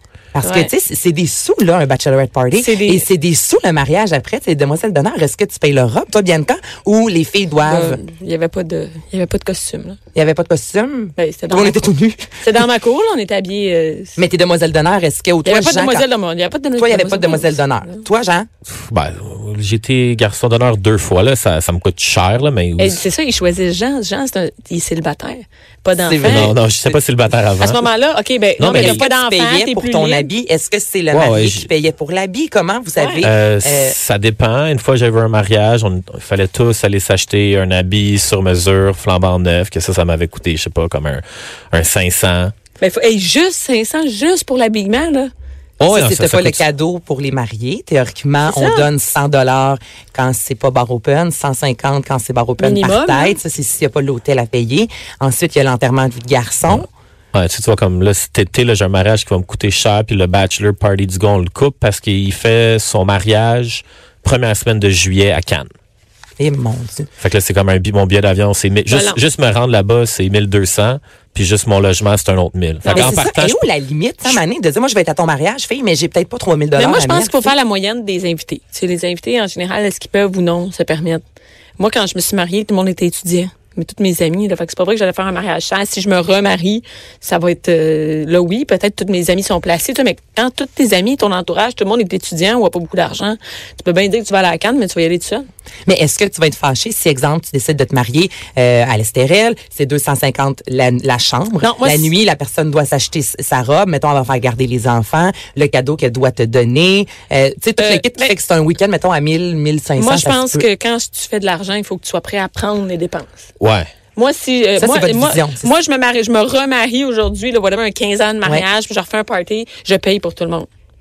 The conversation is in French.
Parce Ouais. que, tu sais, c'est- c'est des sous, là, un bachelorette party. C'est des- Et c'est des sous, le mariage après. Tu sais, demoiselle d'honneur, est-ce que tu payes leur robe, toi, Bianca, ou les filles doivent. Euh, Il n'y avait pas de, il y avait pas de costume, là. Il n'y avait pas de costume? Ben, c'était Toi, dans on la était tout nus. C'est dans ma cour, là, on était habillés. euh, Mais t'es demoiselle d'honneur, est-ce que, ou il n'y toi, avait pas de Jean, demoiselle quand- d'honneur. Il n'y avait pas de toi, il n'y avait pas de demoiselle d'honneur. Toi, Jean? Ben, j'étais garçon d'honneur deux fois, là. Ça, ça me coûte cher, là, mais. Et Eh, C'est ça, ils choisissent Jean. Jean, c'est un, il est célibataire. Pas C'est vrai. d'enfant. Non, non, je sais pas célibataire avant. À ce moment-là, OK, ben, Non, non, mais mais il n'y a est-ce pas tu d'enfant, payais t'es pour plus ton libre. habit? Est-ce que c'est le Ouais, mari ouais, qui j'ai- payait pour l'habit? Comment vous savez? Euh, euh, ça dépend. Une fois, j'avais un mariage, on, il fallait tous aller s'acheter un habit sur mesure, flambant neuf, que ça, ça m'avait coûté, je sais pas, comme un, un 500. Mais faut, hey, juste 500, juste pour l'habillement, là. Oh, ça, non, c'était pas le coûte- cadeau pour les mariés. Théoriquement, C'est on ça. donne 100 dollars quand c'est pas bar open, 150 quand c'est bar open Minimum, par tête. hein. Ça, c'est s'il n'y a pas l'hôtel à payer. Ensuite, il y a l'enterrement de vie de garçon. Ouais, tu sais, tu vois, comme là, cet été, là, j'ai un mariage qui va me coûter cher, puis le bachelor party du gars, on le coupe parce qu'il fait son mariage première semaine de juillet à Cannes. Et Eh, mon Dieu. Fait que là, c'est comme un bi- mon billet d'avion, c'est mille- juste, Voilà. juste me rendre là-bas, c'est 1200, puis juste mon logement, c'est un autre 1000. Fait Mais qu'en c'est ça. partant, Et je- où la limite, ça, Mané, de dire, moi, je vais être à ton mariage, fille, mais j'ai peut-être pas 3000 dollars. Mais moi, je pense qu'il faut faire la moyenne des invités. C'est les invités, en général, est-ce qu'ils peuvent ou non se permettre? Moi, quand je me suis mariée, tout le monde était étudiant. Mais toutes mes amies, là, fait que c'est pas vrai que j'allais faire un mariage cher. Si je me remarie, ça va être euh, là oui, peut-être toutes mes amies sont placées. tu sais, Mais quand toutes tes amies, ton entourage, tout le monde est étudiant ou a pas beaucoup d'argent, tu peux bien dire que tu vas aller à la canne, mais tu vas y aller tout seul. Mais est-ce que tu vas être fâché si, exemple, tu décides de te marier euh, à l'Estérel, c'est 250 la, la chambre. Non, moi, la c'est- nuit, la personne doit s'acheter s- sa robe. Mettons, elle va faire garder les enfants, le cadeau qu'elle doit te donner. Euh, tu sais, tout Euh, le kit qui mais- fait que c'est un week-end, mettons, à 1000, 1500. moi, je ça se pense peut. que quand tu fais de l'argent, il faut que tu sois prêt à prendre les dépenses. ouais. Moi, si euh, Ça, c'est moi, votre moi, vision, c'est moi, je me marie, je me remarie aujourd'hui, là, voilà, un 15 ans de mariage, puis je refais un party, je paye pour tout le monde.